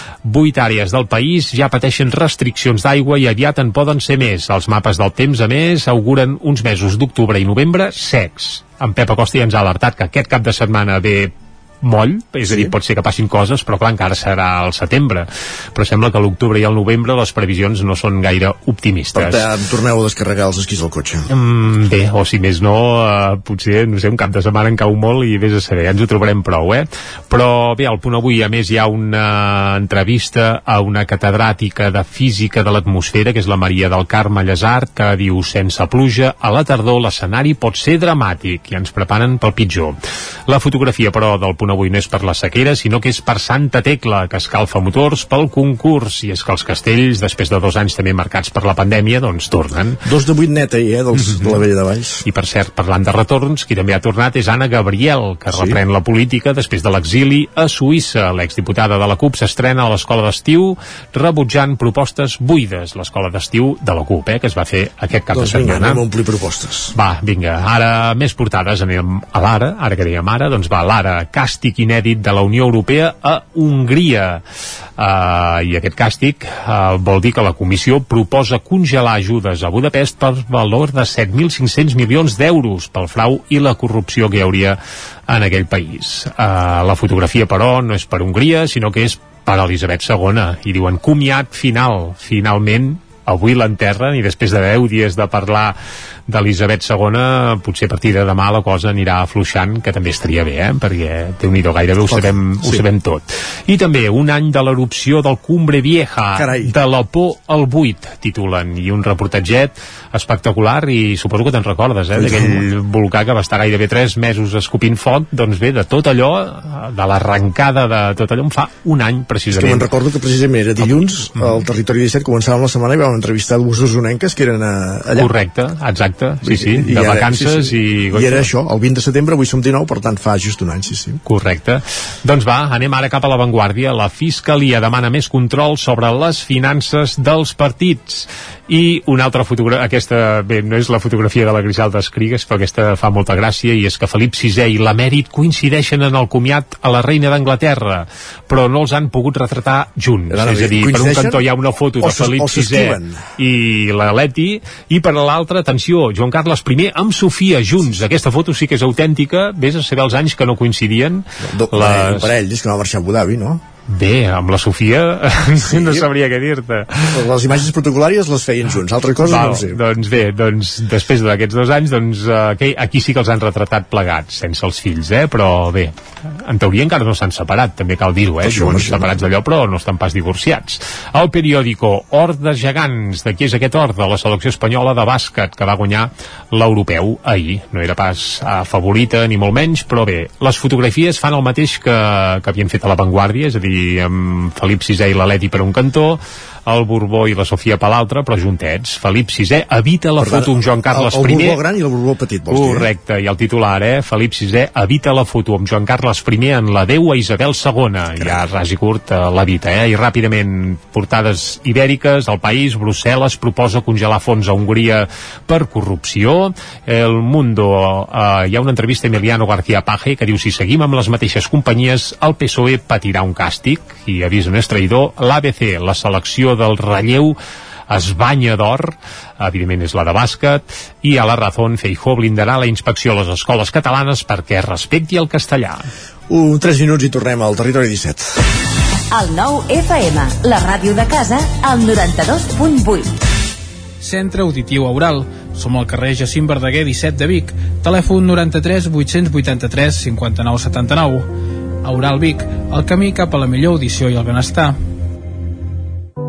Vuit àrees del país ja pateixen restriccions d'aigua i aviat en poden ser més. Els mapes del temps, a més, auguren uns mesos d'octubre i novembre secs. En Pep Acosta ja ens ha alertat que aquest cap de setmana ve moll, és sí. a dir, pot ser que passin coses, però clar, encara serà al setembre. Però sembla que a l'octubre i al novembre les previsions no són gaire optimistes. Per tant, torneu a descarregar els esquís al cotxe. Mm, bé, o si més no, eh, potser, no sé, un cap de setmana en cau molt i vés a saber, ja ens ho trobarem prou, eh? Però bé, al punt avui, a més, hi ha una entrevista a una catedràtica de física de l'atmosfera, que és la Maria del Carme Llesart, que diu, sense pluja, a la tardor l'escenari pot ser dramàtic i ens preparen pel pitjor. La fotografia, però, del punt avui no és per la sequera, sinó que és per Santa Tecla, que escalfa motors pel concurs. I és que els castells, després de dos anys també marcats per la pandèmia, doncs tornen. Dos de vuit neta, eh, dels, -hmm. de la Vella de Valls. I per cert, parlant de retorns, qui també ha tornat és Anna Gabriel, que sí. reprèn la política després de l'exili a Suïssa. L'exdiputada de la CUP s'estrena a l'escola d'estiu rebutjant propostes buides. L'escola d'estiu de la CUP, eh, que es va fer aquest cap doncs de setmana. Vinga, anem a omplir propostes. Va, vinga, ara més portades, anem a l'ara, ara que dèiem ara, doncs va, l'ara, càstig inèdit de la Unió Europea a Hongria. Uh, I aquest càstig uh, vol dir que la Comissió proposa congelar ajudes a Budapest per valor de 7.500 milions d'euros pel frau i la corrupció que hi hauria en aquell país. Uh, la fotografia, però, no és per Hongria, sinó que és per Elisabet II, i diuen comiat final, finalment avui l'enterren i després de 10 dies de parlar d'Elisabet II potser a partir de demà la cosa anirà afluixant que també estaria bé, eh? perquè té un gairebé ho sabem, sí. ho sabem tot i també un any de l'erupció del Cumbre Vieja Carai. de la por al buit titulen i un reportatget espectacular i suposo que te'n recordes eh? d'aquell volcà que va estar gairebé 3 mesos escopint foc doncs bé, de tot allò de l'arrencada de tot allò em fa un any precisament. És que me'n recordo que precisament era dilluns mm. al Territori 17 començàvem la setmana i vam entrevistar dues usonenques que eren a, allà. Correcte, exacte, sí, sí, I, de i vacances sí, sí. i... I era això, el 20 de setembre, avui som 19, per tant fa just un any, sí, sí. Correcte. Doncs va, anem ara cap a l'avantguàrdia. La Fiscalia demana més control sobre les finances dels partits. I una altra fotografia, aquesta, bé, no és la fotografia de la Griselda Escrigues, però aquesta fa molta gràcia, i és que Felip VI i l'emèrit coincideixen en el comiat a la reina d'Anglaterra, però no els han pogut retratar junts. És a dir, per un cantó hi ha una foto de Felip VI i la Leti, i per l'altra, atenció, Joan Carles I amb Sofia junts. Aquesta foto sí que és autèntica, vés a saber els anys que no coincidien. Do, les... Un parell, és que no va marxar a Abu Dhabi, no? Bé, amb la Sofia sí. no sabria què dir-te. Les imatges protocolàries les feien junts, altres coses Val, no sé. Doncs bé, doncs, després d'aquests dos anys, doncs, aquí, aquí sí que els han retratat plegats, sense els fills, eh? però bé, en teoria encara no s'han separat, també cal dir-ho, eh? Això, això, separats d'allò, però no estan pas divorciats. El periòdico Hort de Gegants, de qui és aquest Hort? De la selecció espanyola de bàsquet, que va guanyar l'europeu ahir. No era pas favorita, ni molt menys, però bé, les fotografies fan el mateix que, que havien fet a l'avantguàrdia, és a dir, amb Felip VI i l'Aleti per un cantó el Borbó i la Sofia per l'altre, però juntets. Felip VI evita la foto amb Joan Carles el, I. El Borbó gran i el Borbó petit, vols dir? Correcte, i el titular, eh? Felip VI evita la foto amb Joan Carles I en la Déu a Isabel II. Ja ras i curt eh, l'evita, eh? I ràpidament portades ibèriques, el país, Brussel·les proposa congelar fons a Hongria per corrupció. El Mundo, eh, hi ha una entrevista a Emiliano García Paje que diu si seguim amb les mateixes companyies, el PSOE patirà un càstig i avisa un traïdor. L'ABC, la selecció del relleu es banya d'or, evidentment és la de bàsquet, i a la Razón Feijó blindarà la inspecció a les escoles catalanes perquè respecti el castellà. Un 3 minuts i tornem al territori 17. El nou FM, la ràdio de casa, al 92.8. Centre Auditiu Aural. Som al carrer Jacint Verdaguer 17 de Vic. Telèfon 93 883 59 79. Aural Vic, el camí cap a la millor audició i el benestar.